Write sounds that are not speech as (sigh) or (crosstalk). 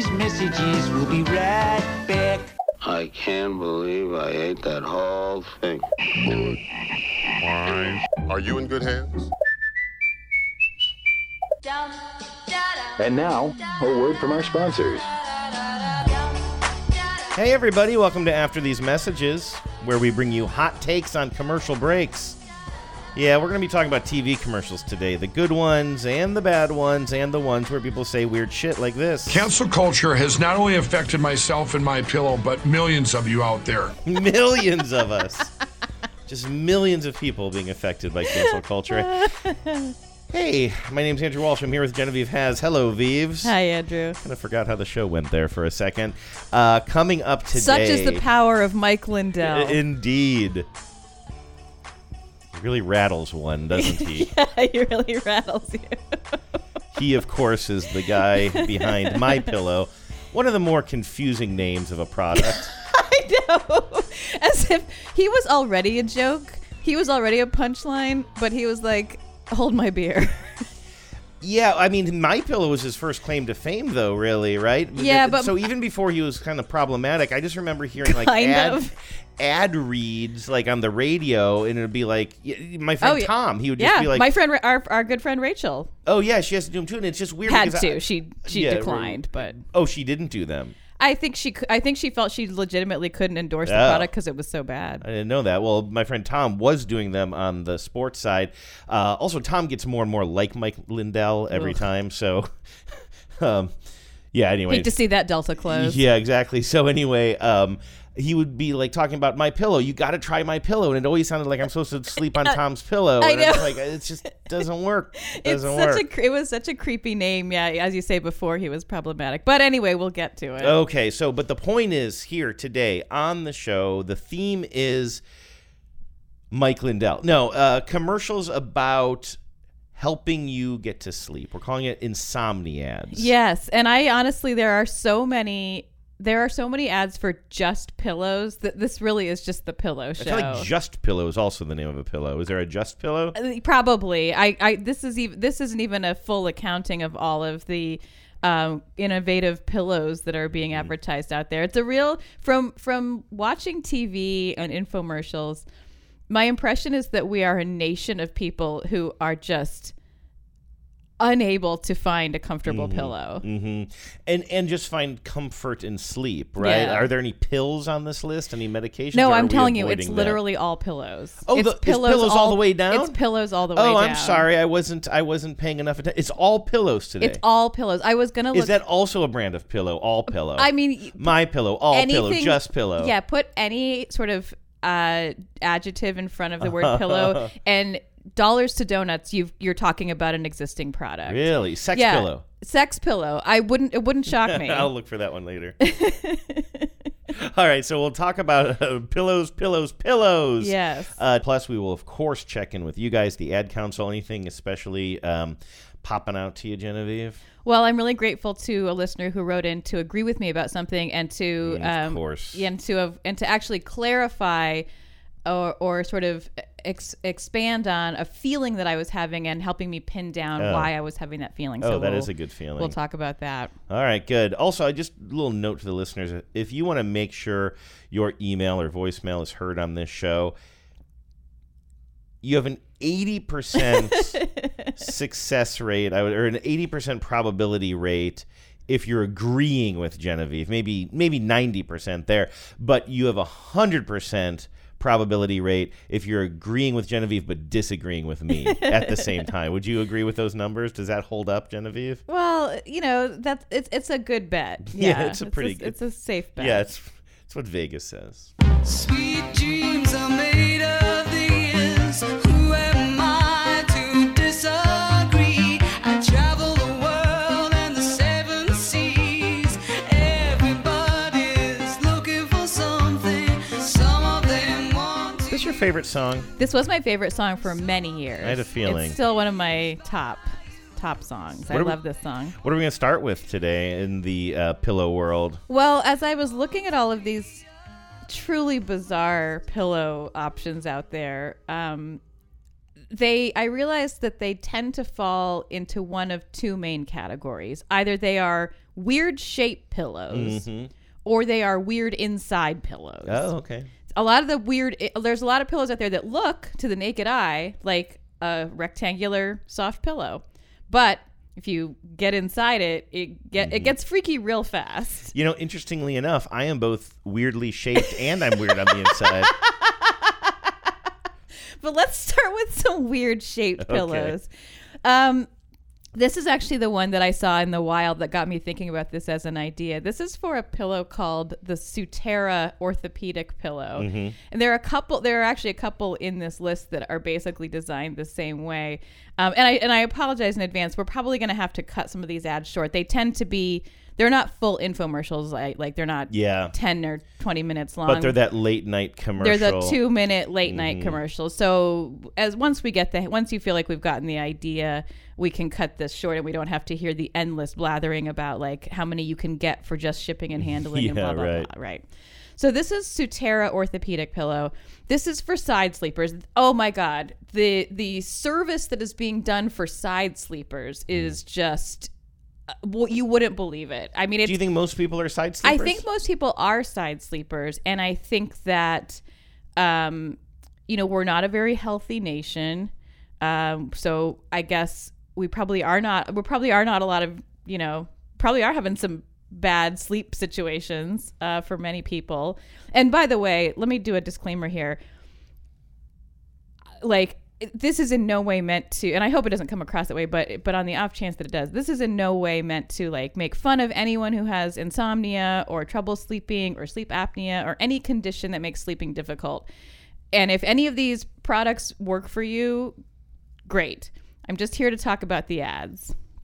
messages. We'll be right back. I can't believe I ate that whole thing. Are you in good hands? And now, a word from our sponsors. Hey, everybody, welcome to After These Messages, where we bring you hot takes on commercial breaks. Yeah, we're going to be talking about TV commercials today the good ones, and the bad ones, and the ones where people say weird shit like this. Cancel culture has not only affected myself and my pillow, but millions of you out there. (laughs) millions of us. Just millions of people being affected by (laughs) cancel culture. Hey, my name's Andrew Walsh. I'm here with Genevieve Has. Hello, Vives. Hi, Andrew. Kind of forgot how the show went there for a second. Uh, coming up today. Such is the power of Mike Lindell. (laughs) Indeed. Really rattles one, doesn't (laughs) he? he really rattles you. He, of course, is the guy behind My Pillow, one of the more confusing names of a product. I know. As if he was already a joke. He was already a punchline, but he was like, hold my beer. yeah, I mean, My Pillow was his first claim to fame, though. Really, right? Yeah, but- so even before he was kind of problematic, I just remember hearing like Kind ad, of. ad reads like on the radio, and it'd be like y- my friend (laughs) Oh, yeah. Tom. He would just yeah, be like, my friend, Ra- our, our good friend Rachel "Oh yeah, she has to do them too," and it's just weird. had because to. I- she she Yeah, declined, but oh, she didn't do them. I think she cou- I think she felt she legitimately couldn't endorse the Oh. product because it was so bad. I didn't know that. Well, my friend Tom was doing them on the sports side. Uh, also, Tom gets more and more like Mike Lindell every Ugh. time. So, (laughs) um, yeah. Anyway, Hate to see that Delta close. (laughs) yeah, exactly. So anyway, um, he would be like talking about my pillow. You got to try my pillow, and it always sounded like I'm supposed to sleep on Tom's pillow. (laughs) I and it's know. like it just doesn't work. It (laughs) It's doesn't such work. a cre- it was such a creepy name, yeah. As you say before, he was problematic. But anyway, we'll get to it. Okay, so but the point is here today on the show, the theme is Mike Lindell. No, uh, commercials about helping you get to sleep. We're calling it insomniads. Yes, and I honestly, there are so many. There are so many ads for just pillows that this really is just the pillow I show. feel like Just Pillow is also the name of a pillow. Is there a Just Pillow? Uh, Probably, I, I this is even this isn't even a full accounting of all of the um, innovative pillows that are Mm-hmm. being advertised out there. It's a real from from watching TV and infomercials. My impression is that we are a nation of people who are just unable to find a comfortable pillow. hmm And and just find comfort in sleep, right? Yeah. Are there any pills on this list? Any medications? No, or I'm are we telling you, avoiding it's that? literally all pillows. Oh, it's the- it's pillows all the way down? It's pillows all the way Oh, down. I'm sorry. I wasn't. I wasn't paying enough attention. It's all pillows today. It's all pillows. I was gonna look. Is that also a brand of pillow? All pillow. I mean, my pillow, all anything? pillow, just pillow. Yeah, put any sort of uh, adjective in front of the (laughs) word pillow, and dollars to donuts. You you're talking about an existing product. Really, sex Yeah. pillow. Sex pillow. I wouldn't. It wouldn't shock (laughs) me. I'll look for that one (laughs) later. all right, so we'll talk about uh, pillows, pillows, pillows. Yes. Uh, plus, we will of course check in with you guys, the ad council, anything especially um, popping out to you, Genevieve. Well, I'm really grateful to a listener who wrote in to agree with me about something and Mm, to of um, course. and to have and to actually clarify or or sort of ex- expand on a feeling that I was having and helping me pin down why I was having that feeling. Oh, so that is we'll, a good feeling. We'll talk about that. All right, good. Also, I just a little note to the listeners: if you want to make sure your email or voicemail is heard on this show, you have an eighty (laughs) percent success rate, I would, or an eighty percent probability rate. If you're agreeing with Genevieve, maybe maybe ninety percent there, but you have a hundred percent probability rate if you're agreeing with Genevieve but disagreeing with me at the (laughs) same time. Would you agree with those numbers? Does that hold up, Genevieve? (laughs) Well, you know that it's it's a good bet. Yeah, Yeah, it's a pretty good- It's a safe bet. Yeah, it's it's what Vegas says. Sweet dreams are made of these. Who am I to disagree? I travel the world and the seven seas. Everybody's looking for something. Some of them want Is this your favorite song? This was my favorite song for many years. I had a feeling. It's still one of my top top songs. What I are we- love this song. What are we gonna start with today in the uh, pillow world? Well, as I was looking at all of these truly bizarre pillow options out there, um, they I realized that they tend to fall into one of two main categories. Either they are weird shape pillows or they are weird inside pillows. Mm-hmm. Oh, okay. A lot of the weird i- there's a lot of pillows out there that look to the naked eye like a rectangular soft pillow. But if you get inside it, it get Mm-hmm. it gets freaky real fast. You know, interestingly enough, I am both weirdly shaped and I'm weird on the (laughs) inside. But let's start with some weird shaped pillows. Um, this is actually the one that I saw in the wild that got me thinking about this as an idea. This is for a pillow called the Sutera orthopedic pillow. Mm-hmm. And there are a couple there are actually a couple in this list that are basically designed the same way. Um, and I and I apologize in advance. We're probably going to have to cut some of these ads short. They tend to be they're not full infomercials like like they're not Yeah. 10 or 20 minutes long. But they're that late night commercial. Mm-hmm. There's a two minute late night commercial. So as once we get the once you feel like we've gotten the idea, we can cut this short and we don't have to hear the endless blathering about like how many you can get for just shipping and handling and (laughs) blah Yeah, blah right. blah. Right. So this is Sutera orthopedic pillow. This is for side sleepers. Oh my god. The the service that is being done for side sleepers Mm. is just uh, well, you wouldn't believe it. I mean, it's Do you think most people are side sleepers? I think most people are side sleepers, and I think that, um, you know, we're not a very healthy nation. Um, so I guess we probably are not. We probably are not a lot of you know. Probably are having some bad sleep situations uh, for many people. And by the way, let me do a disclaimer here like this is in no way meant to and i hope it doesn't come across that way but but on the off chance that it does this is in no way meant to like make fun of anyone who has insomnia or trouble sleeping or sleep apnea or any condition that makes sleeping difficult and if any of these products work for you great i'm just here to talk about the ads